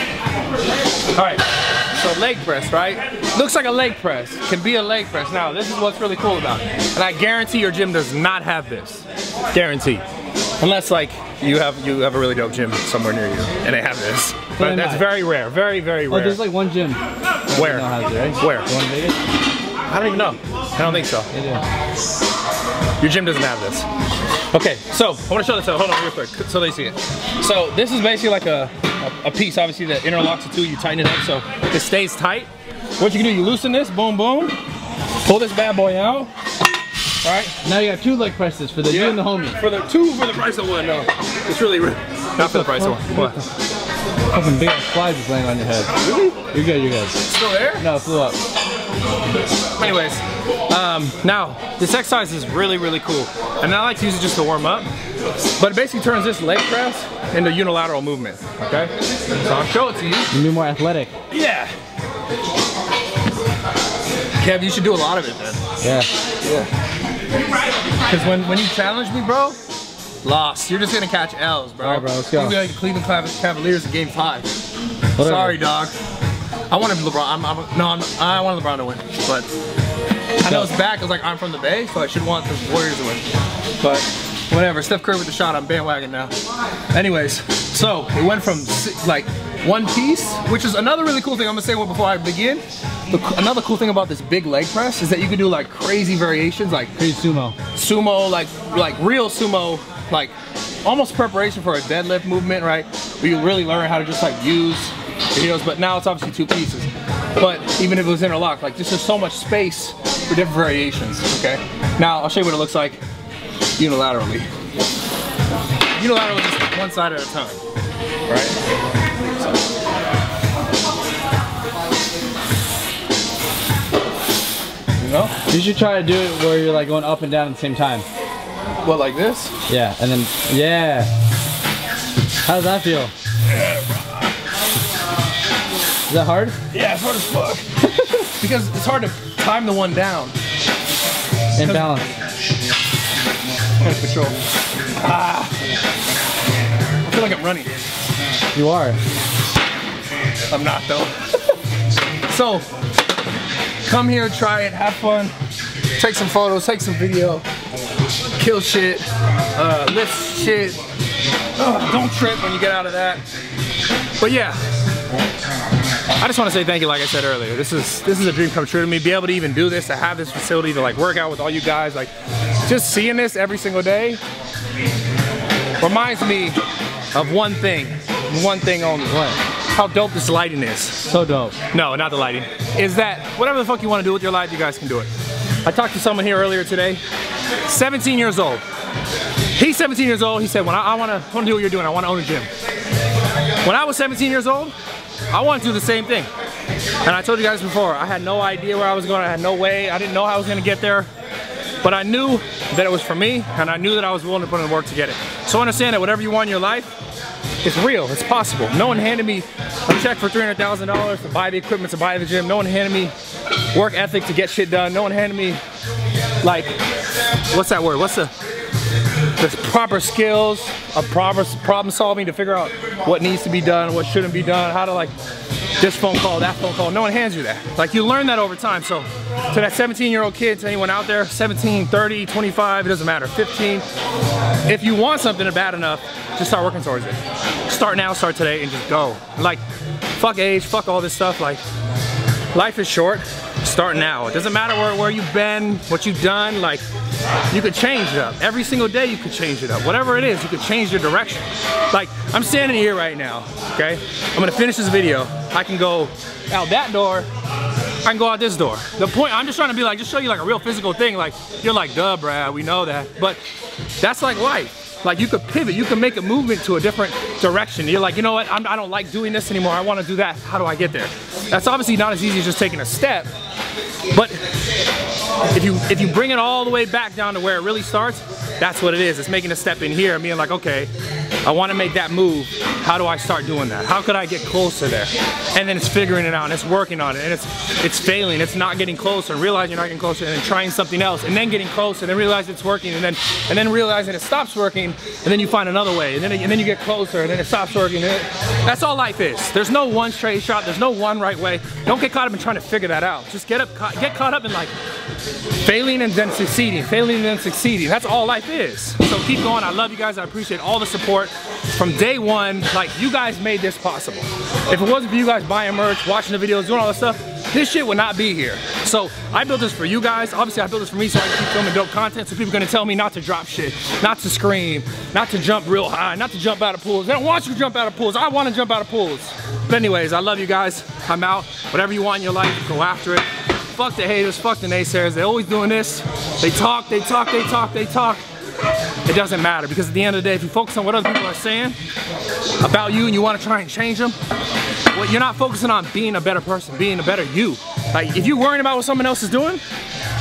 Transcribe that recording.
All right, so leg press, right? Looks like a leg press, can be a leg press. Now, this is what's really cool about it. And I guarantee your gym does not have this. Guarantee. Unless like you have you have a really dope gym somewhere near you and they have this. But that's very rare, very, very rare. Oh, there's like one gym. Where? No, has it, right? Where? The one in Vegas? I don't even know. I don't think so. They. Your gym doesn't have this. Okay, so I want to show this out. Hold on real quick so they see it. So this is basically like a, a, a piece, obviously, that interlocks the two. You tighten it up so it stays tight. What you can do, you loosen this, boom, boom. Pull this bad boy out. All right. Now you got two leg presses for the you and the homie. For the two for the price of one, no. It's really, re- not for the price of one. What? Fucking big ass flies is laying on your head. Really? You're good, you're good. Still there? No, it flew up. Anyways, um, now this exercise is really, really cool. And I like to use it just to warm up. But it basically turns this leg press into unilateral movement, okay? So I'll show it to you. You be more athletic. Yeah. Kev, you should do a lot of it then. Yeah. Yeah. Because when, when you challenge me, bro, lost. You're just gonna catch L's, bro. All right, bro, let's go. You'll be like the Cleveland Cavaliers in game five. Whatever. Sorry, dog. I wanted LeBron. I'm, I'm, no, I'm, I wanted LeBron to win, but I know it's back. I was like, I'm from the Bay, so I should want the Warriors to win. But whatever. Steph Curry with the shot. I'm bandwagon now. Anyways, so it went from like one piece, which is another really cool thing. I'm gonna say one before I begin. The, another cool thing about this big leg press is that you can do like crazy variations, like Pretty sumo. sumo, like like real sumo, like almost preparation for a deadlift movement, right? Where you really learn how to just like use your heels, but now it's obviously two pieces. But even if it was interlocked, like just there's so much space for different variations, okay? Now I'll show you what it looks like unilaterally. Unilaterally, just one side at a time, right? You know? You should try to do it where you're like going up and down at the same time. What, like this? Yeah, and then, yeah. How does that feel? Is that hard? Yeah, it's hard as fuck. because it's hard to time the one down. In balance. Control. Ah. I feel like I'm running. You are. I'm not though. so, come here, try it, have fun, take some photos, take some video, kill shit, uh, lift shit. Ugh, don't trip when you get out of that. But yeah, I just want to say thank you. Like I said earlier, this is this is a dream come true to me. Be able to even do this, to have this facility to like work out with all you guys, like just seeing this every single day reminds me of one thing, one thing only. What? How dope this lighting is. So dope. No, not the lighting. Is that whatever the fuck you want to do with your life, you guys can do it. I talked to someone here earlier today, 17 years old. He's 17 years old. He said, "When I, I want to do what you're doing, I want to own a gym." When I was 17 years old, I wanted to do the same thing. And I told you guys before, I had no idea where I was going. I had no way. I didn't know how I was going to get there. But I knew that it was for me, and I knew that I was willing to put in the work to get it. So understand that whatever you want in your life, it's real, it's possible. No one handed me a check for $300,000 to buy the equipment, to buy the gym. No one handed me work ethic to get shit done. No one handed me, like, what's that word? What's the, the proper skills of proper problem solving to figure out what needs to be done, what shouldn't be done, how to like, this phone call, that phone call. No one hands you that. Like you learn that over time. So to that 17 year old kid, to anyone out there, 17, 30, 25, it doesn't matter, 15. If you want something bad enough, just start working towards it. Start now, start today, and just go. Like, fuck age, fuck all this stuff. Like, life is short. start now. It doesn't matter where, where you've been, what you've done, like you could change it up. Every single day you could change it up. Whatever it is, you could change your direction. Like I'm standing here right now, okay? I'm gonna finish this video. I can go out that door, I can go out this door. The point, I'm just trying to be like, just show you like a real physical thing. Like, you're like, duh, Brad, we know that. But that's like life. Like you could pivot, you can make a movement to a different direction. You're like, you know what, I'm, I do not like doing this anymore. I wanna do that. How do I get there? That's obviously not as easy as just taking a step, but if you if you bring it all the way back down to where it really starts, that's what it is. It's making a step in here and being like, okay, I want to make that move. How do I start doing that? How could I get closer there? And then it's figuring it out and it's working on it and it's it's failing. It's not getting closer and realizing you're not getting closer and then trying something else and then getting closer and then realizing it's working and then and then realizing it stops working and then you find another way and then and then you get closer and then it stops working. It, that's all life is. There's no one straight shot. There's no one right way. Don't get caught up in trying to figure that out. Just get up, get caught up in like failing and then succeeding, failing and then succeeding. That's all life is. So keep going. I love you guys. I appreciate all the support from day one. Like you guys made this possible. If it wasn't for you guys buying merch, watching the videos, doing all this stuff, this shit would not be here. So I built this for you guys. Obviously I built this for me so I can keep filming dope content so people are gonna tell me not to drop shit, not to scream, not to jump real high, not to jump out of pools. They don't want you to jump out of pools. I wanna jump out of pools. But anyways, I love you guys. I'm out. Whatever you want in your life, go after it. Fuck the haters, fuck the naysayers. They're always doing this. They talk, they talk, they talk, they talk. It doesn't matter because at the end of the day, if you focus on what other people are saying about you and you want to try and change them, well, you're not focusing on being a better person, being a better you. Like if you're worrying about what someone else is doing,